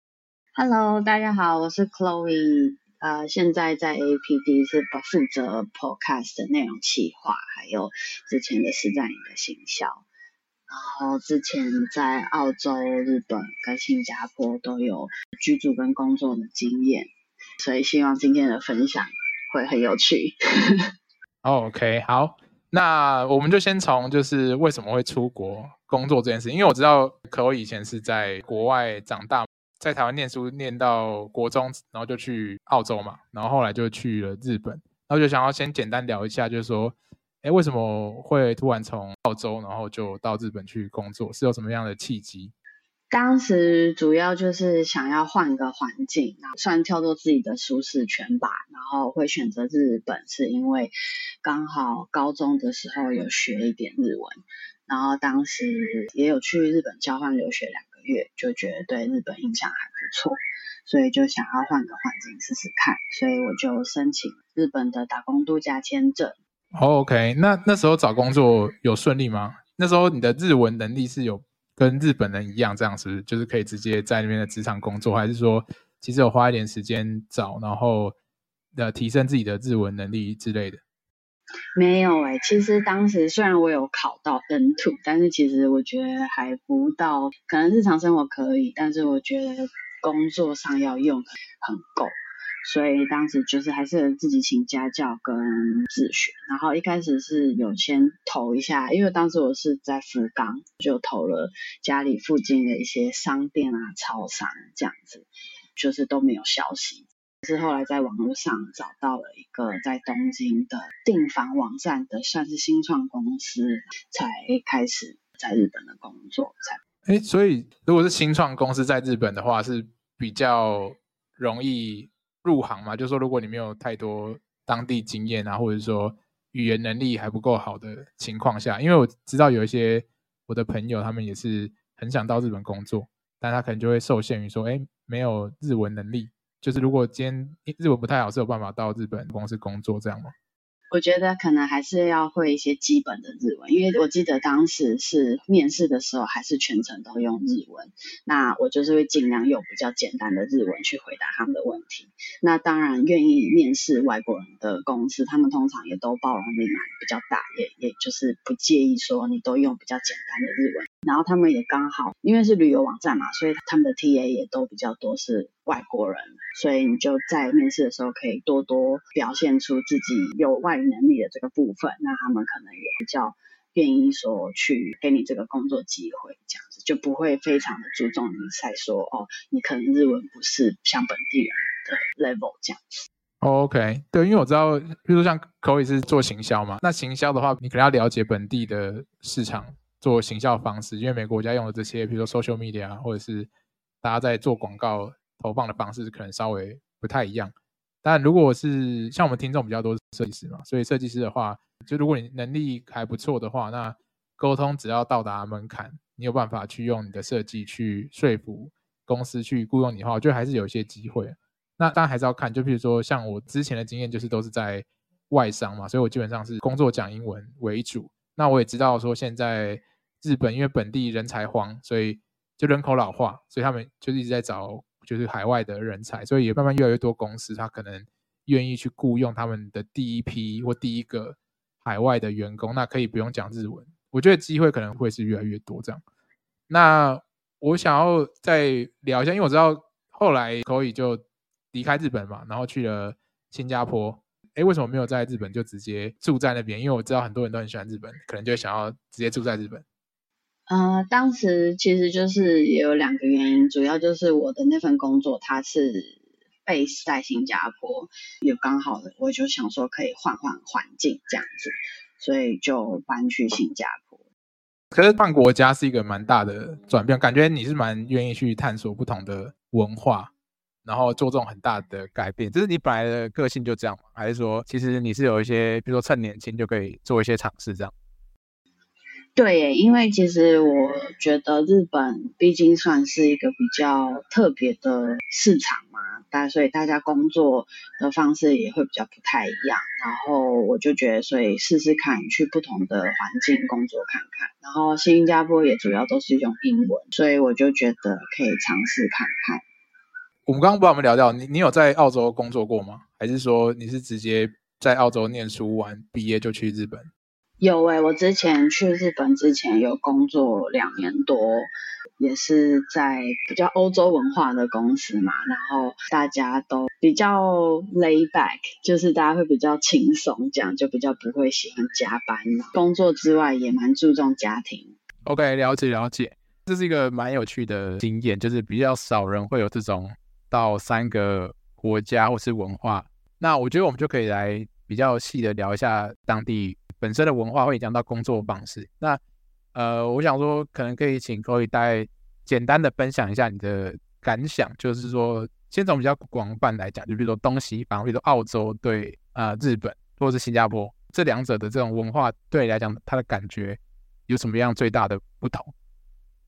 Hello，大家好，我是 Chloe。呃，现在在 APD 是不负责 Podcast 的内容企划，还有之前的实战营的行销。然后之前在澳洲、日本跟新加坡都有居住跟工作的经验，所以希望今天的分享会很有趣。OK，好，那我们就先从就是为什么会出国工作这件事，因为我知道可我以前是在国外长大。在台湾念书念到国中，然后就去澳洲嘛，然后后来就去了日本，然后就想要先简单聊一下，就是说，哎，为什么会突然从澳洲，然后就到日本去工作，是有什么样的契机？当时主要就是想要换个环境，然后算跳脱自己的舒适圈吧，然后会选择日本，是因为刚好高中的时候有学一点日文，然后当时也有去日本交换留学两个月，就觉得对日本印象还不错，所以就想要换个环境试试看，所以我就申请日本的打工度假签证。Oh, OK，那那时候找工作有顺利吗？那时候你的日文能力是有跟日本人一样这样是不是，就是可以直接在那边的职场工作，还是说其实有花一点时间找，然后呃提升自己的日文能力之类的？没有哎、其实当时虽然我有考到 N2，但是其实我觉得还不到，可能日常生活可以，但是我觉得工作上要用很够，所以当时就是还是自己请家教跟自学，然后一开始是有先投一下，因为当时我是在福冈，就投了家里附近的一些商店啊、超商这样子，就是都没有消息。是后来在网络上找到了一个在东京的订房网站的，算是新创公司，才开始在日本的工作。才哎，所以如果是新创公司在日本的话，是比较容易入行嘛？就是说，如果你没有太多当地经验啊，或者说语言能力还不够好的情况下，因为我知道有一些我的朋友，他们也是很想到日本工作，但他可能就会受限于说，哎，没有日文能力。就是如果今天日文不太好，是有办法到日本公司工作这样吗？我觉得可能还是要会一些基本的日文，因为我记得当时是面试的时候，还是全程都用日文。那我就是会尽量用比较简单的日文去回答他们的问题。那当然，愿意面试外国人的公司，他们通常也都包容力蛮比较大，也也就是不介意说你都用比较简单的日文。然后他们也刚好，因为是旅游网站嘛，所以他们的 TA 也都比较多是外国人，所以你就在面试的时候可以多多表现出自己有外语能力的这个部分，那他们可能也比较愿意说去给你这个工作机会，这样子就不会非常的注重你在说哦，你可能日文不是像本地人的 level 这样子。OK，对，因为我知道，比如说像 Chloe 是做行销嘛，那行销的话，你可能要了解本地的市场做行销方式，因为每个国家用的这些，比如说 social media 或者是大家在做广告。投放的方式可能稍微不太一样，但如果是像我们听众比较多是设计师嘛，所以设计师的话，就如果你能力还不错的话，那沟通只要到达门槛，你有办法去用你的设计去说服公司去雇佣你的话，我觉得还是有一些机会。那当然还是要看，就比如说像我之前的经验，就是都是在外商嘛，所以我基本上是工作讲英文为主。那我也知道说现在日本因为本地人才荒，所以就人口老化，所以他们就一直在找。就是海外的人才，所以也慢慢越来越多公司，他可能愿意去雇佣他们的第一批或第一个海外的员工，那可以不用讲日文。我觉得机会可能会是越来越多这样。那我想要再聊一下，因为我知道后来可以就离开日本嘛，然后去了新加坡。诶，为什么没有在日本就直接住在那边？因为我知道很多人都很喜欢日本，可能就想要直接住在日本。呃，当时其实就是也有两个原因，主要就是我的那份工作它是 base 在新加坡，也刚好我就想说可以换换环境这样子，所以就搬去新加坡。可是换国家是一个蛮大的转变，感觉你是蛮愿意去探索不同的文化，然后做这种很大的改变？就是你本来的个性就这样吗？还是说其实你是有一些，比如说趁年轻就可以做一些尝试这样？对，因为其实我觉得日本毕竟算是一个比较特别的市场嘛，大所以大家工作的方式也会比较不太一样。然后我就觉得，所以试试看去不同的环境工作看看。然后新加坡也主要都是用英文，所以我就觉得可以尝试看看。我们刚刚不我们聊到你，你有在澳洲工作过吗？还是说你是直接在澳洲念书完毕业就去日本？有诶、欸，我之前去日本之前有工作两年多，也是在比较欧洲文化的公司嘛，然后大家都比较 lay back，就是大家会比较轻松，这样就比较不会喜欢加班。工作之外也蛮注重家庭。OK，了解了解，这是一个蛮有趣的经验，就是比较少人会有这种到三个国家或是文化。那我觉得我们就可以来比较细的聊一下当地。本身的文化会影响到工作方式。那呃，我想说，可能可以请各位大概简单的分享一下你的感想，就是说，先从比较广泛来讲，就比如说东西方，比如说澳洲对、呃、日本或者是新加坡这两者的这种文化，对你来讲，它的感觉有什么样最大的不同？